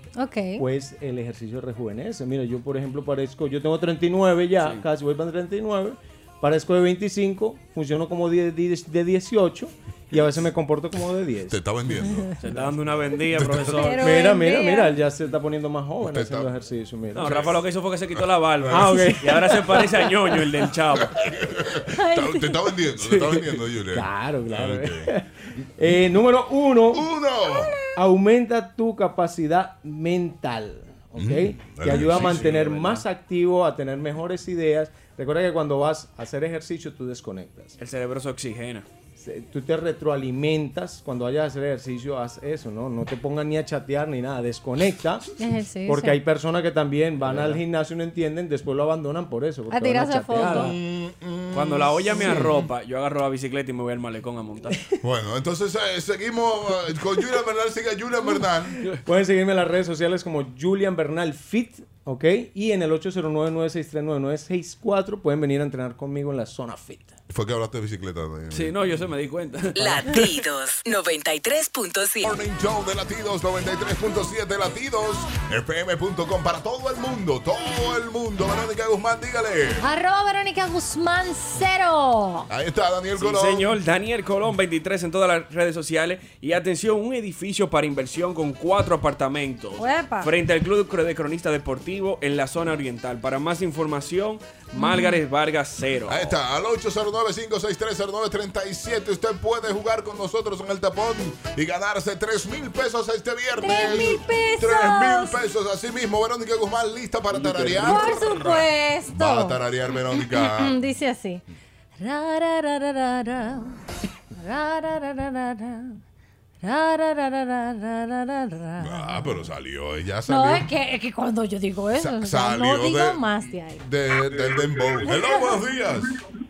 Ok. pues el ejercicio rejuvenece. Mira, yo por ejemplo parezco, yo tengo 39 ya, casi voy para 39, parezco de 25, funciono como de, de- de 18 y a veces me comporto como de 10. Te está vendiendo. Se está dando una vendida, profesor. Pero mira, buen mira, día. mira, él ya se está poniendo más joven Usted haciendo está- ejercicio, mira. No, Rafa lo que hizo fue que se quitó la barba. Ah, ok. Y ahora se parece a ñoño, el del chavo. Está- te está vendiendo, te está vendiendo, Julian. Claro, claro. Ok. Eh, número uno, Uno. aumenta tu capacidad mental. ¿Ok? el Te ayuda a ejercicio, mantener más activo, a tener mejores ideas. Recuerda que cuando vas a hacer ejercicio, tú desconectas. El cerebro se oxigena. se- tú te retroalimentas cuando vayas a hacer ejercicio, haz eso, ¿no? No te pongas ni a chatear ni nada, desconecta. Ejercicio. Porque hay personas que también van al gimnasio, no entienden, después lo abandonan por eso. porque A van tirarse chatear. fotos. Cuando la olla me arropa, yo agarro la bicicleta y me voy al malecón a montar. Bueno, entonces eh, seguimos eh, con Julian Bernal. Siga Julian Bernal. Pueden seguirme en las redes sociales como Julian Bernal Fit, ¿ok? Y en el 809-963-9964 pueden venir a entrenar conmigo en la zona fit. Fue que hablaste de bicicleta. Daniel. Sí, no, yo se me di cuenta. Latidos 93.7. Morning Show de Latidos 93.7 Latidos FM.com para todo el mundo, todo el mundo. Verónica Guzmán, dígale. Arroba Verónica Guzmán cero. Ahí está Daniel Sí, Colón. señor. Daniel Colón, 23 en todas las redes sociales. Y atención, un edificio para inversión con cuatro apartamentos. Uepa. Frente al Club de Cronista Deportivo en la zona oriental. Para más información, Márgaret Vargas Cero. Ahí está, al 809-563-0937. Usted puede jugar con nosotros en el tapón y ganarse 3 mil pesos este viernes. 3 mil pesos. 3 mil pesos. Así mismo, Verónica Guzmán, lista para tararear. Por supuesto. Va a tararear, Verónica. Mm, Dice así. Ra, ra, ra, ra, ra, ra. Ra, ra, ra, ra, ra, ra. Ra, ra, ra, ra, ra, ra, ra, ra, ra. Ah, pero salió, ya salió. No, es que, es que cuando yo digo eso, o sea, salió no digo de- más de ahí. de, del Dembow. Hello, buenos días.